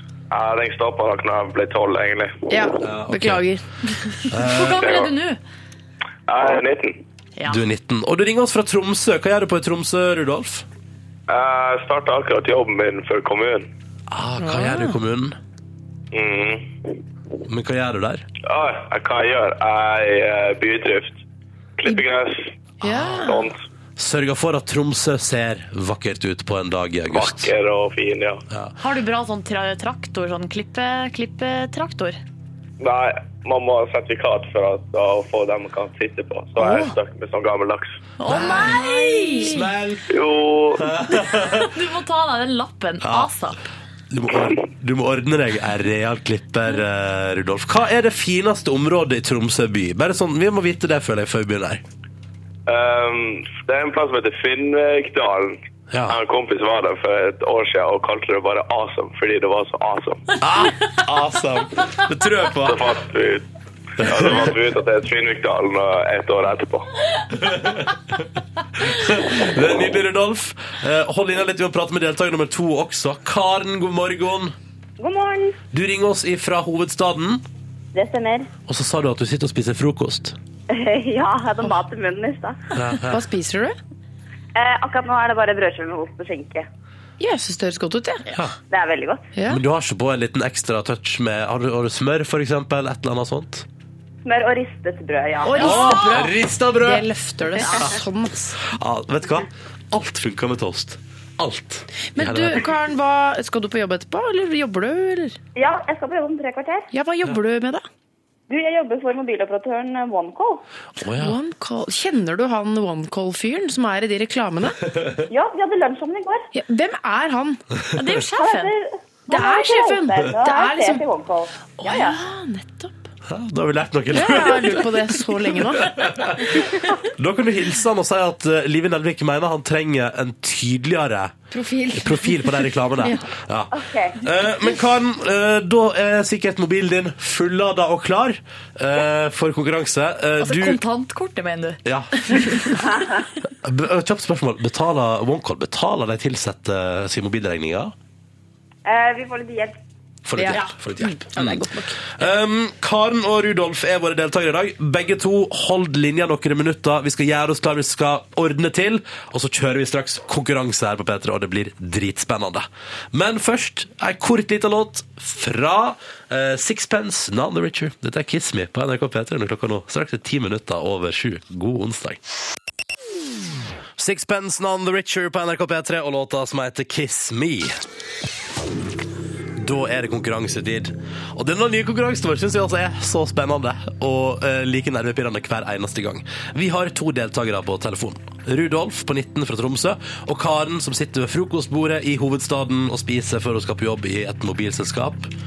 Ja, den stoppa nok når jeg ble tolv, egentlig. Ja, ok. beklager. Hvor gammel er du nå? Ja, jeg er 19. Du er 19. Og du ringer oss fra Tromsø. Hva gjør du på i Tromsø, Rudolf? Jeg starta akkurat jobben min for kommunen. Ah, hva gjør du i kommunen? Mhm. Men hva gjør du der? Ja, jeg- hva jeg gjør? Jeg er i bydrift. Klipper gress. Sånt. Sørger for at Tromsø ser vakkert ut på en dag i august. Vakker og fin, ja. Har du bra sånn tra traktor, sånn klippe, klippetraktor? Nei, man må ha sertifikat for at, å få dem man kan sitte på. Så jeg er stuck med sånn gammeldags. Å nei! Smell! Jo, Du må ta deg den lappen asap. Du må, or- du må ordne deg en real klipper, eh, Rudolf. Hva er det fineste området i Tromsø by? Bare sånn, Vi må vite det føler jeg, før vi begynner. ehm, det er en plass som heter Finnvikdalen. Ja. Jeg og en kompis var der for et år siden og kalte det bare awesome fordi det var så awesome. Ah, Awesome! Det tror jeg Så på. fant vi ut, ja, så fant vi ut at det er Finnvikdalen eh, et år etterpå. Det er Nydelig, Rudolf. Eh, Hold inna litt, vi må prate med deltaker nummer to også. Karen, god morgen. God morgen. Du ringer oss fra hovedstaden, Det stemmer. og så sa du at du sitter og spiser frokost. ja, jeg hadde mat i munnen i stad. Hva spiser du? Eh, akkurat nå er det bare brødskive med ost og skinke. Ja, Jeg syns det høres godt ut, jeg. Det er veldig godt. Ja. Men du har ikke på en liten ekstra touch med Har du, har du smør, for eksempel? Et eller annet sånt? Smør og ristet brød, ja. Og Å, Rista brød! Jeg løfter det sånn, ass. Ja, vet du hva? Alt funka med toast. Alt. Men du, Karen, hva, skal du på jobb etterpå, eller jobber du, eller? Ja, jeg skal på jobb om tre kvarter. Ja, hva jobber du med, da? Du, jeg jobber for mobiloperatøren eh, OneCall. Å, ja. OneCall. Kjenner du han OneCall-fyren som er i de reklamene? Ja, vi hadde lunsj sammen i går. Ja, hvem er han? Ja, det er jo Han sjefen. heter- Det han er heter sjefen. Rolstein, og Det han er liksom- sjef i OneCall. Ja, ja. Ah, nettopp. Ja, Da har vi lært noe. Ja, jeg har lurt på det så lenge nå. Da kan du hilse han og si at eh, Live Nelvik mener han trenger en tydeligere Profil. profil på de reklamene. Ja. Ok. Eh, men Karen, eh, da er sikkert mobilen din fullada og klar eh, for konkurranse. Eh, Altså, du kontantkortet, mener du? ja. Be- eh, Kjapt spørsmål. Betaler OneCall betaler de ansatte sin mobilregninger? Eh, Vi får litt hjelp. For litt hjelp. For litt hjelp. Um, Karen og Rudolf er våre deltakere i dag. Begge to, hold linja noen minutter. Vi skal gjøre oss klar, vi skal ordne til. Og så kjører vi straks konkurranse her på P3, og det blir dritspennende. Men først ei kort lita låt fra eh, Sixpence, Nan the Richer. Dette er Kiss Me på NRK P3 når klokka nå straks er ti minutter over sju. God onsdag. Sixpence, Nan the Richer på NRK P3 og låta som heter Kiss Me. Da er det konkurransetid. Og denne nye konkurransen vår syns jeg altså er så spennende og eh, like nervepirrende hver eneste gang. Vi har to deltakere på telefon. Rudolf på 19 fra Tromsø og Karen som sitter ved frokostbordet i hovedstaden og spiser før hun skal på jobb i et mobilselskap.